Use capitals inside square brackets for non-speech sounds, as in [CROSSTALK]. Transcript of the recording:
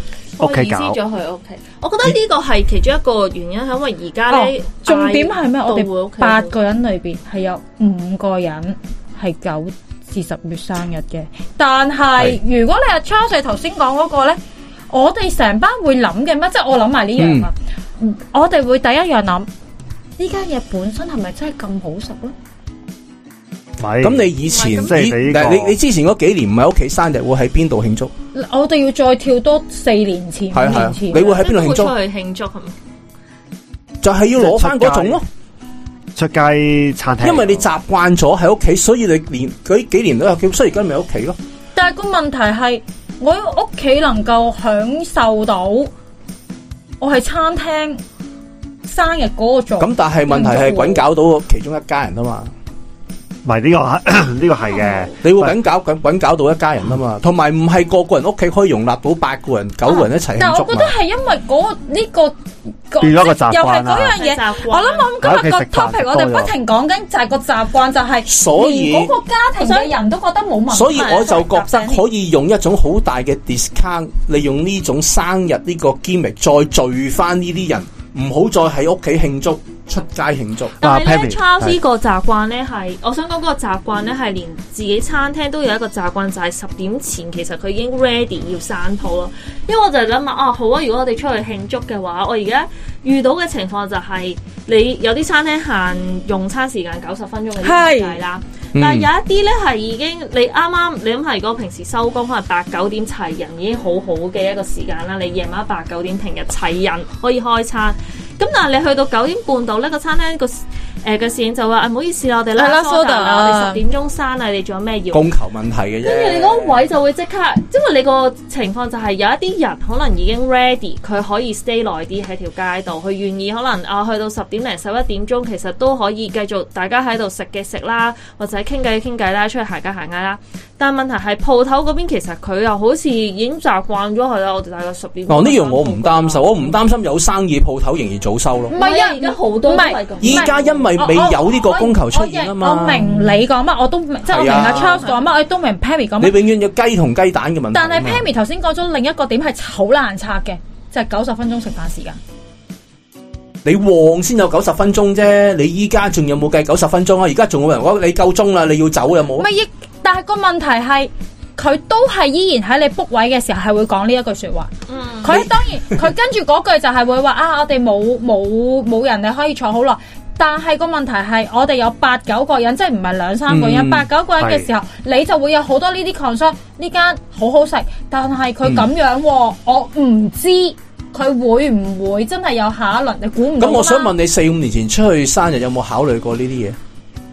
屋企我移搞咗去屋企。我覺得呢個係其中一個原因，係因為而家咧哦，重點係咩？嗌我到會屋哋企八個人裏邊係有五個人係九至十月生日嘅，但係如果你係 Charles 頭先講嗰個咧，我哋成班會諗嘅咩？即係我諗埋呢嗯樣啊！我哋會第一樣諗呢間嘢本身係咪真係咁好食咧？咪咁你以前唔係咁以即係你呢嗱個你你之前嗰幾年唔喺屋企生日會喺邊度慶祝？我哋要再跳多四年前、係五啊係年啊，前，你會喺邊度即慶祝？係豁出去慶祝係咪？就係要攞翻嗰種咯，出街餐廳，因為你習慣咗喺屋企，所以你連佢幾年都有，所以而家咪喺屋企咯。但係個問題係，我喺屋企能夠享受到，我係餐廳生日嗰個做。咁但係問題嗯係滾搞到其中一家人啊嘛。唔係呢個係 [CLEARS THROAT] 呢個係嘅，你會揾搞緊揾搞到一家人啊嘛，同埋唔係個個人屋企可以容納到八個人、九個人一齊但慶係祝我覺嘛得。係因為嗰、呢、個個變咗一個即係習又慣係啦嗰樣嘢。習慣我諗我諗今日喺屋個企食飯 topic 我哋多咗不停講緊就係個習慣，就係所以連嗰個家庭嘅人都覺得冇問題。所以我就覺得好可以用一種好大嘅 discount，利用呢種生日呢個 gimmick 再聚翻呢啲人，唔好再喺屋企慶祝，出街慶祝。但嗱係咧，Pammy， ，Charles 係呢個習慣咧係，我想講嗰個習慣咧係連自己餐廳都有一個習慣，就係十點前其實佢已經 ready 要散鋪咯。因為我就係諗下啊，好啊，如果我哋出去慶祝嘅話，我而家遇到嘅情況就係、你有啲餐廳限用餐時間九十分鐘嘅係設計啦。嗯但係有一啲咧係已經你啱啱你諗係如果平時收工可能八九點齊人已經好好嘅一個時間啦，你夜晚八九點平日齊人可以開餐。咁但係你去到九點半度呢個餐廳個誒嘅侍應就話：啊唔好意思啦，我哋係啦啦 soda 啦，我哋十點鐘閂啦，你仲有咩要？供求問題嘅啫。跟住你嗰個位就會即刻，因為你個情況就係有一啲人可能已經 ready，佢可以 stay 耐啲喺條街度，佢願意可能啊去到十點零十一點鐘，其實都可以繼續大家喺度食嘅食啦，或者傾偈嘅傾偈啦，出去行街行街啦。但問題係鋪頭嗰邊其實佢又好似已經習慣咗佢啦，我哋大概十點。哦，呢樣我唔擔心，我唔擔心有生意鋪頭仍然早收咯。唔唔係係啊啊，而家好多唔都係係咁。依家因為未有呢個供求出現啊嘛。我明你講乜，我都明，即係我明阿係 Charles 啊講乜，我亦都明 Pammy 講你乜。永遠有雞同雞蛋嘅問題啊嘛。但係 Pammy 頭先講咗另一個點係好難拆嘅，就係九十分鐘食飯時間。你旺先有九十分鐘啫，你依家仲有冇計九十分鐘啊？而家仲有人話你夠鐘啦，你要走有冇唔？係，亦但係個問題係，佢都係依然喺你 book 位嘅時候係會講呢一句说話。嗯佢當 [LAUGHS] 然，佢跟住嗰句就係會話啊，我哋冇冇冇人你可以坐好耐。但係個問題係，我哋有八九個人，即係唔係兩三個人，嗯八九個人嘅時候，你就會有好多呢啲 concern。呢間好好食，但係佢嗯咁樣喎，我唔知佢會唔會真係有下一輪，你估唔到咁我㗎嘛想問你，四五年前出去生日有冇考慮過呢啲嘢？